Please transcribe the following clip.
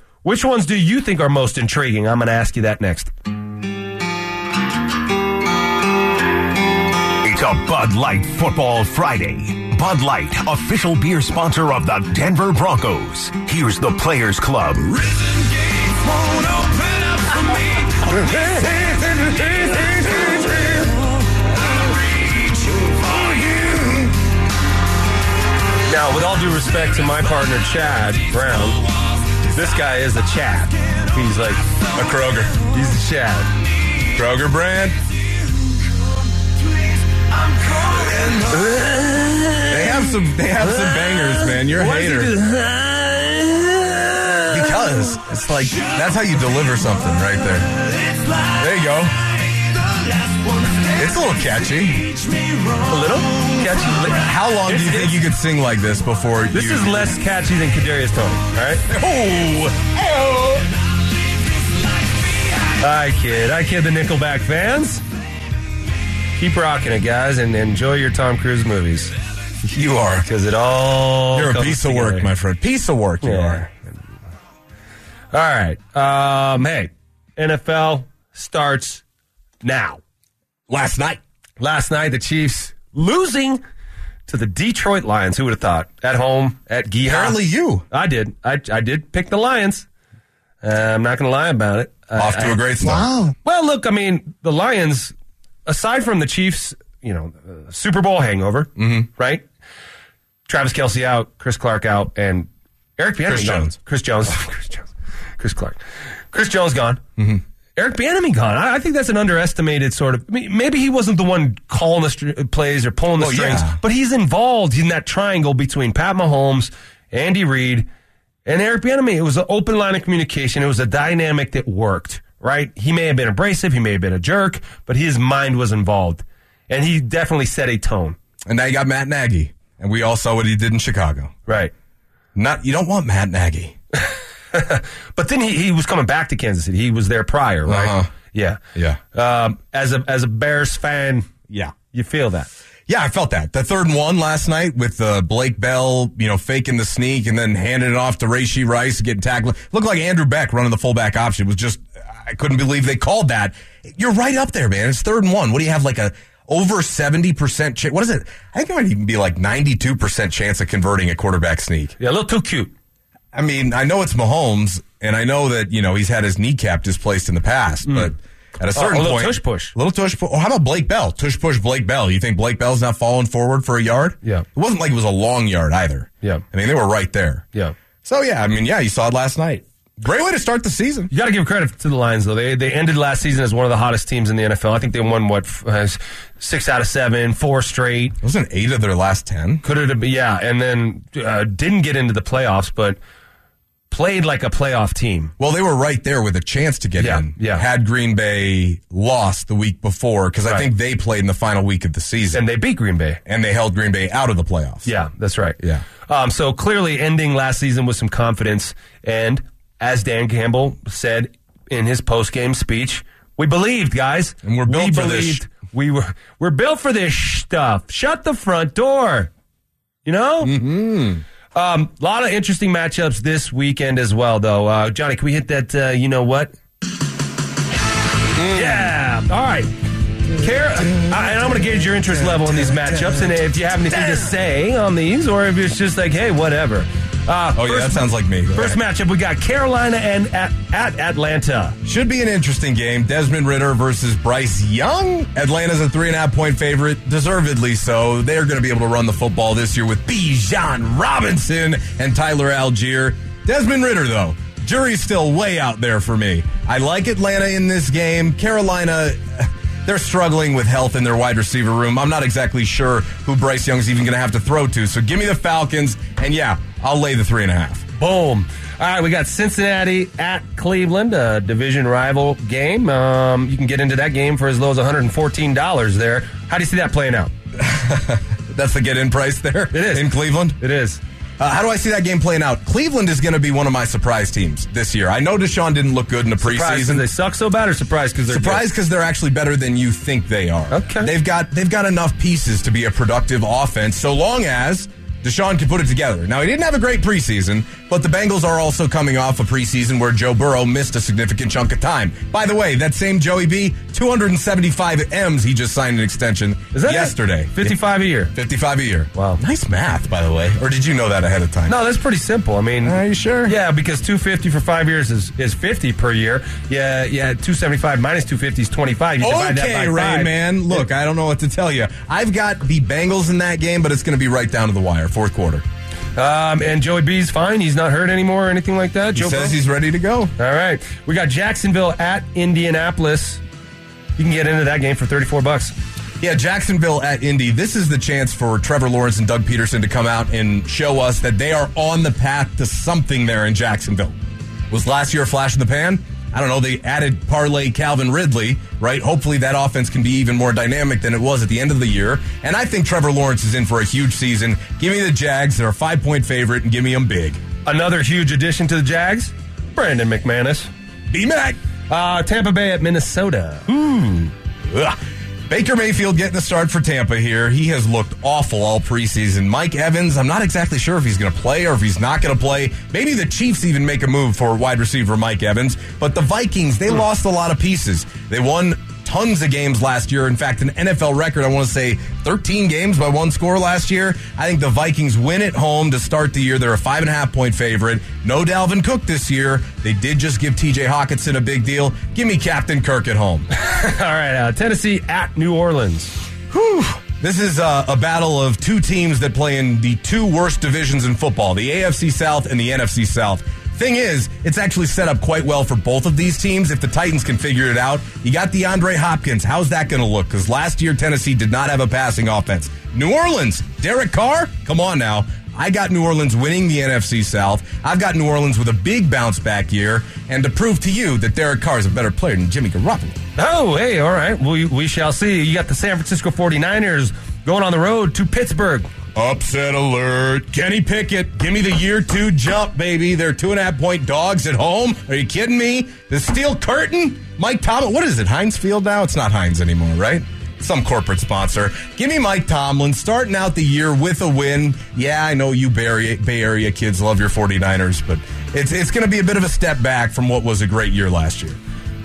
Which ones do you think are most intriguing? I'm going to ask you that next. It's a Bud Light Football Friday. Bud Light, official beer sponsor of the Denver Broncos. Here's the Players Club. Now, with all due respect to my partner Chad Brown, this guy is a Chad. He's like A Kroger. he's a Chad. Kroger brand. They have some they have some bangers, man. You're a hater. Because it's like that's how you deliver something right there. There you go. It's a little catchy. A little catchy. Li- How long do It's- you think you could sing like this before This you is less catchy than Kadarius Tony. All right, Oh, oh. I kid, I kid the Nickelback fans. Keep rocking it, guys, and enjoy your Tom Cruise movies You are. because it all You're a comes piece of work, together. my friend. Piece of work you Yeah. are. All right, um, hey, NFL starts now. Last night. last night the Chiefs losing to the Detroit Lions. Who would have thought? At home at Geehaw. Apparently you. I did. I, I did pick the Lions. Uh, I'm not going to lie about it. Uh, Off to a great start. well, look, I mean, the Lions, aside from the Chiefs, you know, uh, Super Bowl hangover, right? Travis Kelsey out, Chris Clark out, and Eric Bieniemy Chris gone. Jones. Chris Jones, Chris Jones, Chris Clark, Chris Jones gone. Eric Bieniemy gone. I, I think that's an underestimated sort of. I mean, maybe he wasn't the one calling the str- uh, plays or pulling the Well, strings, yeah. but he's involved in that triangle between Pat Mahomes, Andy Reid, and Eric Bieniemy. It was an open line of communication. It was a dynamic that worked. Right? He may have been abrasive. He may have been a jerk, but his mind was involved, and he definitely set a tone. And now you got Matt Nagy. And we all saw what he did in Chicago. Right. Not you don't want Matt Nagy. But then he, he was coming back to Kansas City. He was there prior, right? Uh-huh. Yeah. Yeah. Um, as a as a Bears fan, Yeah. you feel that. Yeah, I felt that. The third and one last night with uh, Blake Bell, you know, faking the sneak and then handing it off to Rashi Rice, getting tackled. Looked like Andrew Beck running the fullback option. It was just, I couldn't believe they called that. You're right up there, man. It's third and one. What do you have, like a over 70% chance? What is it? I think it might even be like 92% chance of converting a quarterback sneak. Yeah, a little too cute. I mean, I know it's Mahomes, and I know that you know he's had his kneecap displaced in the past, but at a certain Hmm. Oh, a little point, tush push. little tush push. Oh, how about Blake Bell? Tush push, Blake Bell. You think Blake Bell's not falling forward for a yard? Yeah. It wasn't like it was a long yard either. Yeah. I mean, they were right there. Yeah. So yeah, I mean, yeah, you saw it last night. Great way to start the season. You got to give credit to the Lions though. They they ended last season as one of the hottest teams in the NFL. I think they won what f- uh, six out of seven, four straight. It wasn't eight of their last ten. Could it have been? Yeah, and then uh, didn't get into the playoffs, but played like a playoff team. Well, they were right there with a chance to get Yeah, in. yeah. Had Green Bay lost the week before, because I Right. think they played in the final week of the season, And they beat Green Bay. and they held Green Bay out of the playoffs. Yeah, that's right. Yeah. Um, so clearly ending last season with some confidence. And as Dan Campbell said in his post game speech, we believed, guys. And we're built we for this believed We were we're built for this stuff. Shut the front door. You know? Mm-hmm. Um, a lot of interesting matchups this weekend as well, though. Uh, Johnny, can we hit that? Uh, you know what? All right. Care, I, and I'm going to gauge your interest level in these matchups, and if you have anything to say on these, or if it's just like, hey, whatever. Uh, Oh, yeah, that first- sounds like me. First matchup, we got Carolina and at, at Atlanta. Should be an interesting game. Desmond Ritter versus Bryce Young. Atlanta's a three and a half point favorite, deservedly so. They're going to be able to run the football this year with Bijan Robinson and Tyler Algier. Desmond Ritter, though, jury's still way out there for me. I like Atlanta in this game. Carolina. They're struggling with health in their wide receiver room. I'm not exactly sure who Bryce Young's even going to have to throw to. So give me the Falcons, and yeah, I'll lay the three and a half. Boom. All right, we got Cincinnati at Cleveland, a division rival game. Um, you can get into that game for as low as $114 there. How do you see that playing out? That's the get in price there. It is. in Cleveland. It is. Uh, how do I see that game playing out? Cleveland is going to be one of my surprise teams this year. I know Deshaun didn't look good in the Surprised 'cause they preseason. suck so bad, or surprised because they're good? Surprised because they're actually better than you think they are. Okay. they've got they've got enough pieces to be a productive offense, so long as Deshaun can put it together. Now he didn't have a great preseason, but the Bengals are also coming off a preseason where Joe Burrow missed a significant chunk of time. By the way, that same Joey B, 275 M's, he just signed an extension Is that it? yesterday. 55 a year. 55 a year. Wow. nice math, by the way. Or did you know that ahead of time? No, that's pretty simple. I mean, Are you sure? Yeah, because 250 for five years is, is 50 per year. Yeah, yeah, 275 minus 250 is 25. You divide that by Okay, Ray, five. man. Look, I don't know what to tell you. I've got the Bengals in that game, but it's going to be right down to the wire, fourth quarter. Um, and Joey B's fine. He's not hurt anymore or anything like that. He Joe says Burrow? he's ready to go. All right. We got Jacksonville at Indianapolis. You can get into that game for 34 bucks. Yeah, Jacksonville at Indy. This is the chance for Trevor Lawrence and Doug Peterson to come out and show us that they are on the path to something there in Jacksonville. Was last year a flash in the pan? I don't know. They added parlay Calvin Ridley, right? Hopefully that offense can be even more dynamic than it was at the end of the year. And I think Trevor Lawrence is in for a huge season. Give me the Jags. They're a five point favorite and give me them big. Another huge addition to the Jags, Brandon McManus. B Mac. Uh, Tampa Bay at Minnesota. Ugh. Baker Mayfield getting the start for Tampa here. He has looked awful all preseason. Mike Evans, I'm not exactly sure if he's going to play or if he's not going to play. Maybe the Chiefs even make a move for wide receiver Mike Evans. But the Vikings, they lost a lot of pieces. They won tons of games last year. In fact, an NFL record, I want to say 13 games by one score last year. I think the Vikings win at home to start the year. They're a five and a half point favorite. No Dalvin Cook this year. They did just give TJ Hawkinson a big deal. Give me Captain Kirk at home. All right. Uh, Tennessee at New Orleans. This is uh, a battle of two teams that play in the two worst divisions in football the AFC South and the NFC South. Thing is, it's actually set up quite well for both of these teams if the Titans can figure it out. You got DeAndre Hopkins. How's that going to look? Because last year, Tennessee did not have a passing offense. New Orleans, Derek Carr? Come on now. I got New Orleans winning the NFC South. I've got New Orleans with a big bounce back year. And to prove to you that Derek Carr is a better player than Jimmy Garoppolo. Oh, hey, all right. We, we shall see. You got the San Francisco 49ers going on the road to Pittsburgh. Upset alert. Kenny Pickett, give me the year two jump, baby. They're two and a half point dogs at home. Are you kidding me? The steel curtain? Mike Tomlin. What is it, Heinz Field now? It's not Heinz anymore, right? Some corporate sponsor. Give me Mike Tomlin starting out the year with a win. Yeah, I know you Bay Area, Bay Area kids love your 49ers, but it's, it's going to be a bit of a step back from what was a great year last year.